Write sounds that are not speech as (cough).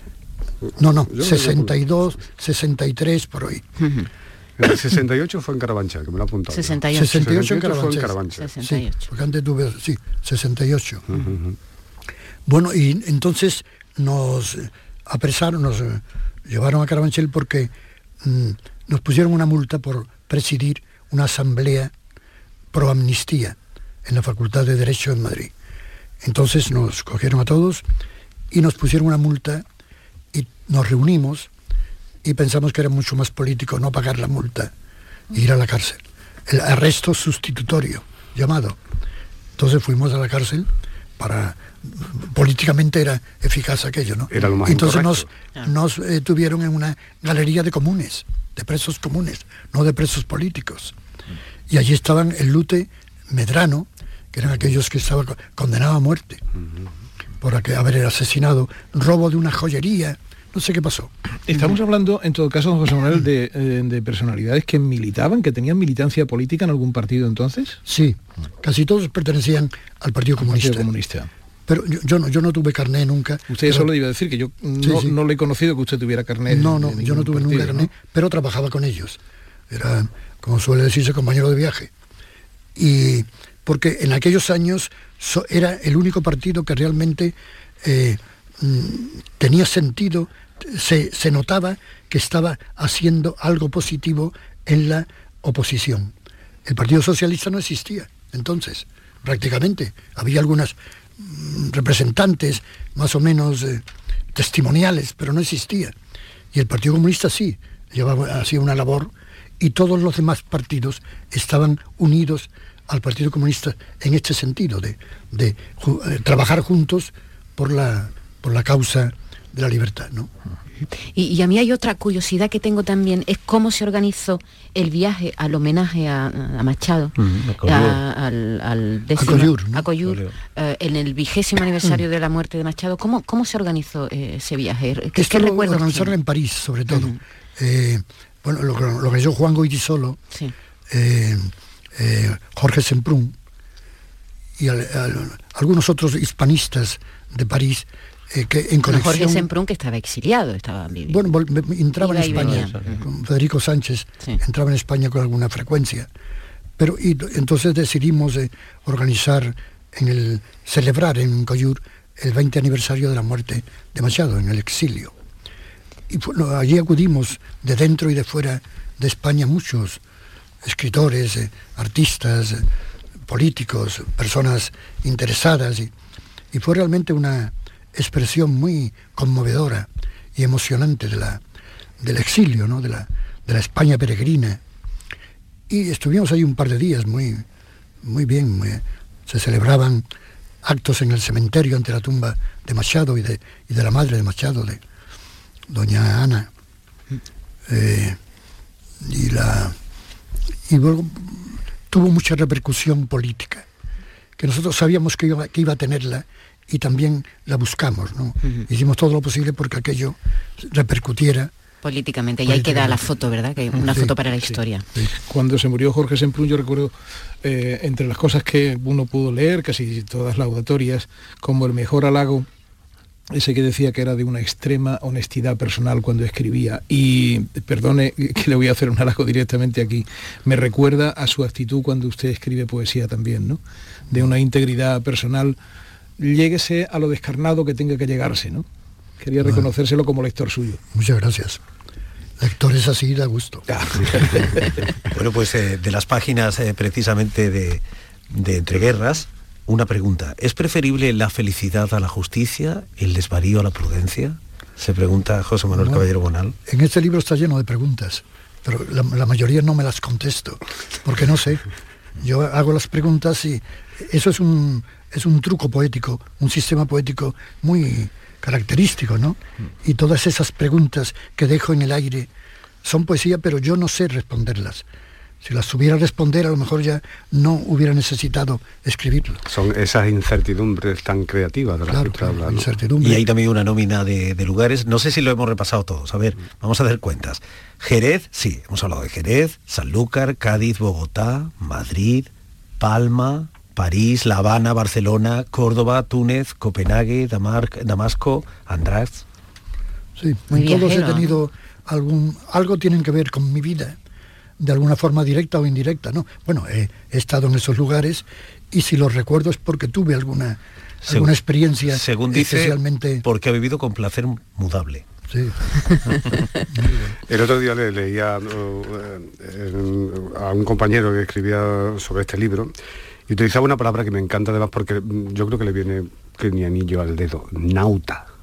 No, no, Yo no 62, 63, por hoy. (laughs) El 68 fue en Carabanchel, que me lo apuntado. 68. 68 en 68 fue en Carabanchel. Sí, 68. porque antes tuve, sí, 68. Bueno, y entonces nos apresaron, nos llevaron a Carabanchel porque mm, nos pusieron una multa por presidir una asamblea pro amnistía en la Facultad de Derecho en Madrid. Entonces nos cogieron a todos y nos pusieron una multa y nos reunimos y pensamos que era mucho más político no pagar la multa e ir a la cárcel. El arresto sustitutorio, llamado. Entonces fuimos a la cárcel para políticamente era eficaz aquello, ¿no? Era lo más Entonces nos, incorrecto. nos eh, tuvieron en una galería de comunes, de presos comunes, no de presos políticos. Y allí estaban el Lute Medrano, que eran aquellos que estaban co- condenados a muerte por haber asesinado, robo de una joyería, no sé qué pasó. Estamos hablando, en todo caso, don José Manuel, de, eh, de personalidades que militaban, que tenían militancia política en algún partido entonces. Sí, casi todos pertenecían al Partido Comunista. Partido Comunista. Pero yo, yo no, yo no tuve carné nunca. Usted pero- eso lo iba a decir, que yo no, Sí, sí. no le he conocido que usted tuviera carnet. No, no, yo no tuve nunca partido, carné, pero trabajaba con ellos. Era, como suele decirse, compañero de viaje. Y porque en aquellos años era el único partido que realmente eh, mm, tenía sentido, se, se notaba que estaba haciendo algo positivo en la oposición. El Partido Socialista no existía entonces, prácticamente. Había algunas mm, representantes más o menos eh, testimoniales, pero no existía. Y el Partido Comunista sí, llevaba, hacía una labor y todos los demás partidos estaban unidos al Partido Comunista en este sentido, de, de ju- eh, trabajar juntos por la, por la causa de la libertad. ¿no? Y, y a mí hay otra curiosidad que tengo también, es cómo se organizó el viaje al homenaje a, a Machado, Mm, a al, al décimo- Collur, ¿no? a Collur, eh, en el vigésimo aniversario de la muerte de Machado. ¿Cómo, cómo se organizó eh, ese viaje? ¿Qué, Esto qué lo recuerdos tiene? en París, sobre todo. Eh, bueno, lo, lo organizó Juan Goytisolo, Sí. eh, eh, Jorge Semprún y al- al- algunos otros hispanistas de París eh, que en conexión... Jorge Semprún que estaba exiliado, estaba viviendo. Bueno, entraba en España, con Federico Sánchez, Sí. entraba en España con alguna frecuencia. Pero y, entonces decidimos eh, organizar, en el, celebrar en Coyur el 20 aniversario de la muerte de Machado, en el exilio. Y bueno, allí acudimos de dentro y de fuera de España muchos escritores, eh, artistas, eh, políticos, personas interesadas. Y, y fue realmente una expresión muy conmovedora y emocionante de la, del exilio, ¿no? de, la, de la España peregrina. Y estuvimos ahí un par de días muy, muy bien. se celebraban actos en el cementerio ante la tumba de Machado y de, y de la madre de Machado, de doña Ana. Eh, y la y luego tuvo mucha repercusión política, que nosotros sabíamos que iba, que iba a tenerla y también la buscamos, ¿no? Hicimos todo lo posible porque aquello repercutiera políticamente. Y ahí queda la foto, ¿verdad? Que una foto para la historia. Cuando se murió Jorge Semprún, yo recuerdo, eh, entre las cosas que uno pudo leer, casi todas laudatorias, como el mejor halago ese que decía que era de una extrema honestidad personal cuando escribía. Y perdone que le voy a hacer un halago directamente aquí, me recuerda a su actitud cuando usted escribe poesía también, ¿no? De una integridad personal, lléguese a lo descarnado que tenga que llegarse, ¿no? Quería reconocérselo como lector suyo. Muchas gracias. Lector es así, da gusto. (laughs) bueno, pues eh, de las páginas eh, precisamente de, de Entreguerras, una pregunta. ¿Es preferible la felicidad a la justicia, el desvarío a la prudencia? Se pregunta José Manuel Caballero Bonal. En este libro está lleno de preguntas, pero la, mayoría no me las contesto, porque no sé. Yo hago las preguntas y eso es un, es un truco poético, un sistema poético muy característico, ¿no? Y todas esas preguntas que dejo en el aire son poesía, pero yo no sé responderlas. Si las supiera responder, a lo mejor ya no hubiera necesitado escribirlo. Son esas incertidumbres tan creativas de las que habla, Y hay también una nómina de, lugares, no sé si lo hemos repasado todos, a ver, vamos a hacer cuentas. Jerez, sí, hemos hablado de Jerez, Sanlúcar, Cádiz, Bogotá, Madrid, Palma, París, La Habana, Barcelona, Córdoba, Túnez, Copenhague, Damasco, András. Sí, en todos he tenido algún, algo tienen que ver con mi vida de alguna forma directa o indirecta, ¿no? Bueno, he, estado en esos lugares y si los recuerdo es porque tuve alguna, alguna experiencia según dice, especialmente... porque ha vivido con placer mudable. Sí. (laughs) El otro día le leía uh, a un compañero que escribía sobre este libro y utilizaba una palabra que me encanta además porque yo creo que le viene que ni anillo al dedo, nauta.